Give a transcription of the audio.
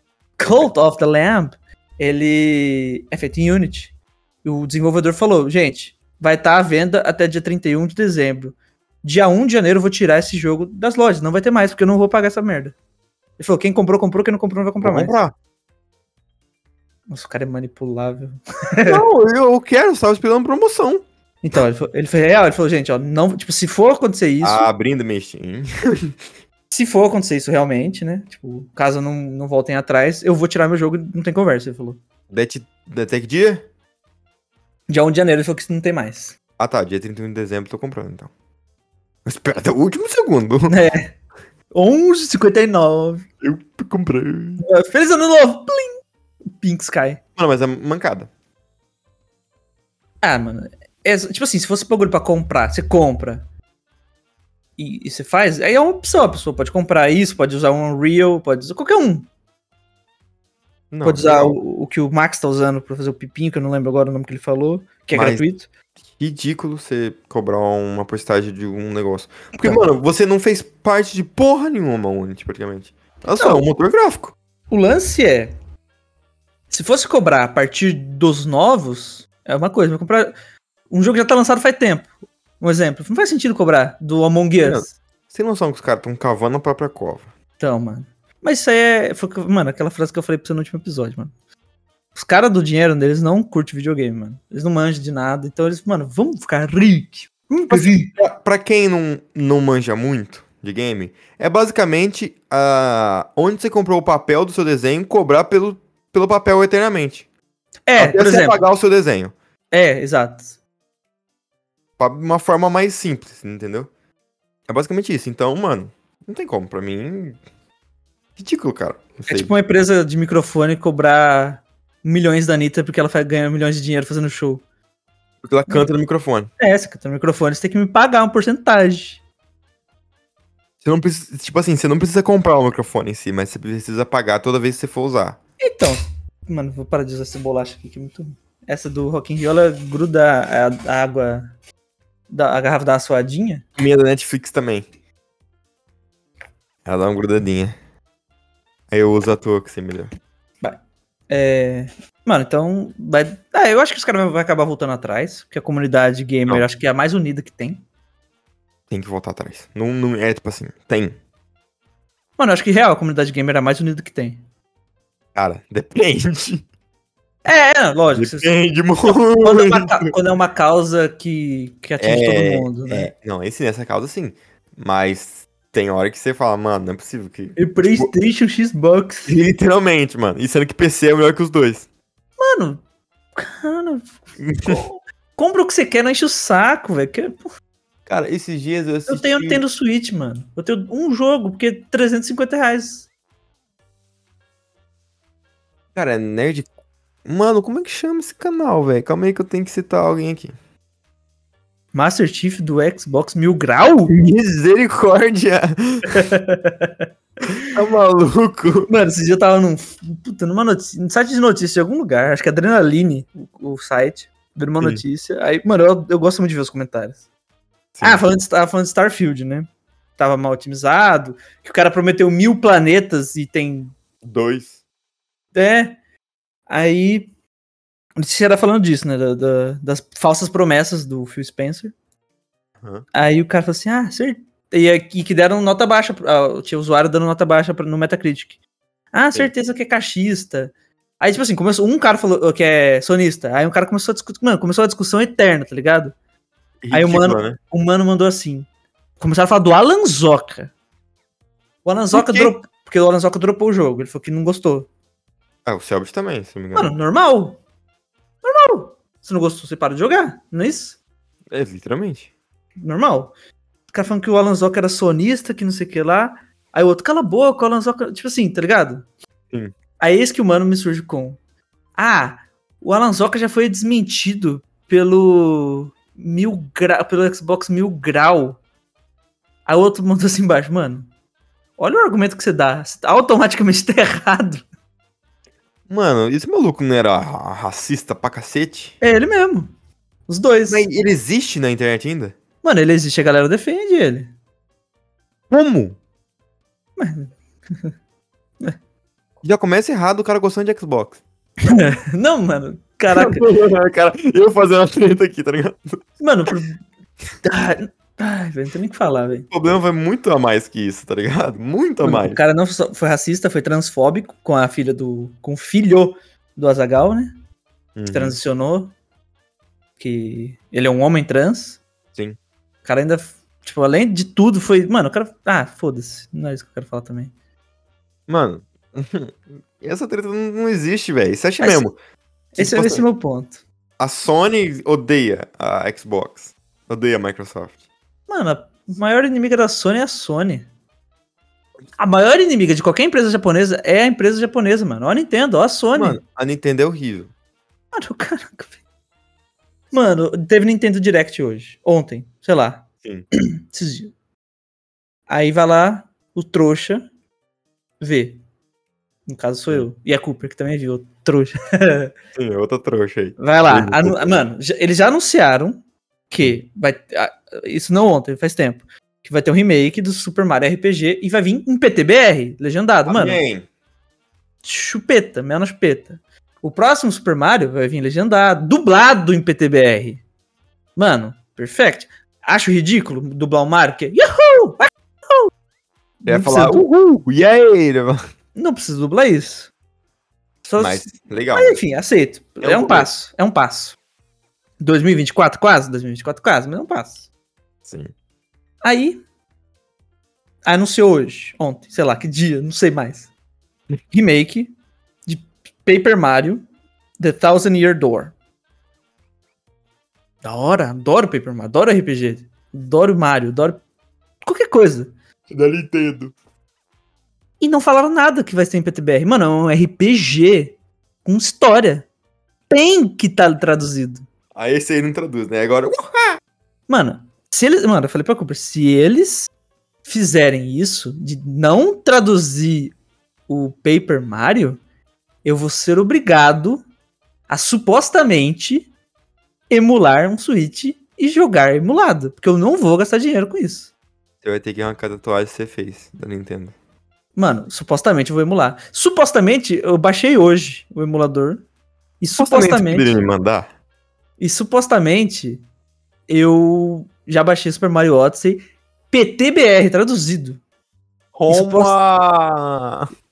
Cult of the Lamb, ele é feito em Unity. E o desenvolvedor falou, gente, vai estar à venda até dia 31 de dezembro. Dia 1 de janeiro eu vou tirar esse jogo das lojas, não vai ter mais, porque eu não vou pagar essa merda. Ele falou, quem comprou, comprou, quem não comprou, não vai comprar Vou mais. comprar. Nossa, o cara é manipulável. Não, eu eu quero, eu estava esperando promoção. Então, ele falou, ele foi real, ele falou, gente, ó, não, tipo, se for acontecer isso, Ah, abrindo minha Steam. se for acontecer isso realmente, né, tipo, caso não, não voltem atrás, eu vou tirar meu jogo, não tem conversa, ele falou. Det- Até que dia? Dia 1 de janeiro ele falou que isso não tem mais. Ah tá, dia 31 de dezembro eu tô comprando então. Espera até o último segundo. 11h59. Comprei. Feliz ano novo! Plim! Pinks cai. Mano, mas é mancada. Ah, mano. é só- tipo assim, se fosse bagulho pra comprar, você compra e, e você faz, aí é uma opção. A pessoa pode comprar isso, pode usar um Unreal, pode usar qualquer um. Não, é pode usar um. não. o, o que o Max tá usando pra fazer o pipinho, que eu não lembro agora o nome que ele falou, que é Mas- gratuito. Ridículo você cobrar uma postagem de um negócio. Porque, Tá. mano, você não fez parte de porra nenhuma, Unity, praticamente. Olha só, Não. um motor gráfico. O lance é. Se fosse cobrar a partir dos novos, é uma coisa, mas comprar. Um jogo que já tá lançado faz tempo. Um exemplo. Não faz sentido cobrar do Among Us. Não. Sem noção que os caras estão cavando a própria cova. Então, mano. Mas isso aí é. foi o que- mano, aquela frase que eu falei pra você no último episódio, mano. Os caras do dinheiro deles não curtem videogame, mano. Eles não manjam de nada. Então eles, mano, vamos ficar rico. Vamos Tipo ficar rico. Pra, pra quem não, não manja muito de game, é basicamente a, onde você comprou o papel do seu desenho cobrar pelo, pelo papel eternamente. É, Até por você exemplo. apagar o seu desenho. É, exato. Pra- de uma forma mais simples, entendeu? É basicamente isso. Então, mano, não tem como. Pra mim. Ridículo, cara. Não É sei. tipo uma empresa de microfone cobrar milhões da Anitta porque ela fa- ganha milhões de dinheiro fazendo show. Porque ela canta no microfone. É essa que tem microfone, você tem que me pagar uma porcentagem. Você não precisa. Tipo assim, você não precisa comprar o microfone em si, mas você precisa pagar toda vez que você for usar. Então, mano, vou parar de usar essa bolacha aqui que é muito ruim. Essa do Rock in Rio, ela gruda a, a água, da, a garrafa da suadinha. Minha da Netflix também. Ela dá uma grudadinha. Aí eu uso a tua que você me deu. É, Mano, então. Vai... Ah, eu acho que os caras vão acabar voltando atrás, porque a comunidade gamer Não. acho que é a mais unida que tem. Tem que voltar atrás. Não, não é tipo assim. Tem. Mano, eu acho que real, a comunidade gamer é a mais unida que tem. Cara, depende. É, é lógico. vocês- Depende Quando é, uma, muito. ca- quando é uma causa que, que atinge É, todo mundo, né? É, não, esse nessa causa sim. Mas tem hora que você fala, mano, não é possível que. E PlayStation Xbox. Literalmente, mano. E sendo que PC é melhor que os dois. Mano, cara, compra o que você quer, não enche o saco, velho. que- Cara, esses dias eu assisti. Eu tenho Nintendo Switch, mano. Eu tenho um jogo, porque é 350 reais. Cara, é nerd. Mano, como é que chama esse canal, velho? Calma aí que eu tenho que citar alguém aqui. Master Chief do Xbox Mil Grau? Misericórdia! tá maluco? Mano, esse dia eu tava num, puta, numa notícia, num site de notícias de algum lugar, acho que é Adrenaline, o, o site, vendo uma Sim. notícia. Aí, mano, eu, eu gosto muito de ver os comentários. Ah, falando de, tava falando de Starfield, né? Tava mal otimizado, que o cara prometeu mil planetas e tem. Dois. É. Aí. A notícia era falando disso, né? da- da- das falsas promessas do Phil Spencer. Aham. Aí o cara falou assim: ah, certeza. E, aí- e que deram nota baixa, ah, tinha usuário dando nota baixa pra- no Metacritic. Ah, Sim. certeza que é cachista. Aí, tipo assim, começou, um cara falou que é sonista. Aí um cara começou a discutir. Mano, começou a discussão eterna, tá ligado? Aí o Ridículo, mano- né? O mano mandou assim. Começaram a falar do Alan Zoca. O Alan Zoca quê? dropou. Porque o Alan Zoca dropou o jogo. Ele falou que não gostou. Ah, o Selbit também, se não me engano. Mano, normal. Normal. Se não gostou, você para de jogar. Não é isso? É, literalmente. Normal. O cara falando que o Alan Zoca era sonista, que não sei o que lá. Aí o outro, cala a boca, o Alan Zoca. Tipo assim, tá ligado? Sim. Aí eis que o mano me surge com. Ah, o Alan Zoca já foi desmentido pelo. Mil grau. Pelo Xbox Mil Grau. Aí o outro mandou assim embaixo, mano, olha o argumento que você dá, você tá automaticamente tá errado. Mano, esse maluco não era ra- racista pra cacete? É ele mesmo. Os dois. Mas ele existe na internet ainda? Mano, ele existe, a galera defende ele. Como? Mano. Já começa errado o cara gostando de Xbox. Não, mano, caraca. cara, eu fazendo uma treta aqui, tá ligado? mano, por... Ah, Ai, velho, não tem nem o que falar, velho. O problema foi muito a mais que isso, tá ligado? Muito a Mano, mais. O cara não só foi racista, foi transfóbico com a filha do. com o filho do Azagal, né? Uhum. Que transicionou. Que ele é um homem trans. Sim. O cara ainda. Tipo, além de tudo, foi. Mano, o cara. Ah, foda-se. Não é isso que eu quero falar também. Mano, essa treta não não existe, velho. Você acha Mas- mesmo? Esse, Tipo, esse é o meu ponto. A Sony odeia a Xbox. Odeia a Microsoft. Mano, a maior inimiga da Sony é a Sony. A maior inimiga de qualquer empresa japonesa é a empresa japonesa, mano. Ó a Nintendo, ó a Sony. Mano, a Nintendo é horrível. Mano, caraca, velho. Mano, teve Nintendo Direct hoje. Ontem, sei lá. Sim. Esses dias. Aí vai lá, o trouxa vê. No caso sou eu. E a Cooper, que também viu, o trouxa. Sim, é outra trouxa aí. Vai lá. Sim, anu- mano, já- eles já anunciaram que vai. ah, Isso não ontem, faz tempo. Que vai ter um remake do Super Mario RPG e vai vir um PTBR, legendado, mano Amém. chupeta, menos chupeta. O próximo Super Mario vai vir legendado, dublado em PTBR. Mano, perfect. Acho ridículo dublar o Mario, porque... Yahoo! Ah, yahoo! Ele Não ia falar, uh. precisa du- uhul, e aí? né, mano? Não precisa dublar isso. Só Mas, se- legal. mas, enfim, aceito. É um É um começo. passo, é um passo. 2024 quase, 2024 quase, mas é um passo. Sim. Aí, anunciou hoje, ontem, sei lá, que dia, não sei mais. Remake de Paper Mario The Thousand Year Door. Da hora, adoro Paper Mario, adoro RPG, adoro Mario, adoro qualquer coisa. Da Nintendo. E não falaram nada que vai ser em PTBR. Mano, é um RPG com história. Tem que estar traduzido. Aí esse aí não traduz, né? Agora, uh, Mano, se eles. Mano, eu falei pra Cooper, se eles fizerem isso, de não traduzir o Paper Mario, eu vou ser obrigado a supostamente emular um Switch e jogar emulado. Porque eu não vou gastar dinheiro com isso. você vai ter que arrancar a tatuagem que você fez da Nintendo. Mano, supostamente eu vou emular. Supostamente, eu baixei hoje o emulador. E Você supostamente. poderia me mandar? E supostamente eu já baixei Super Mario Odyssey PTBR traduzido. Isso Roma!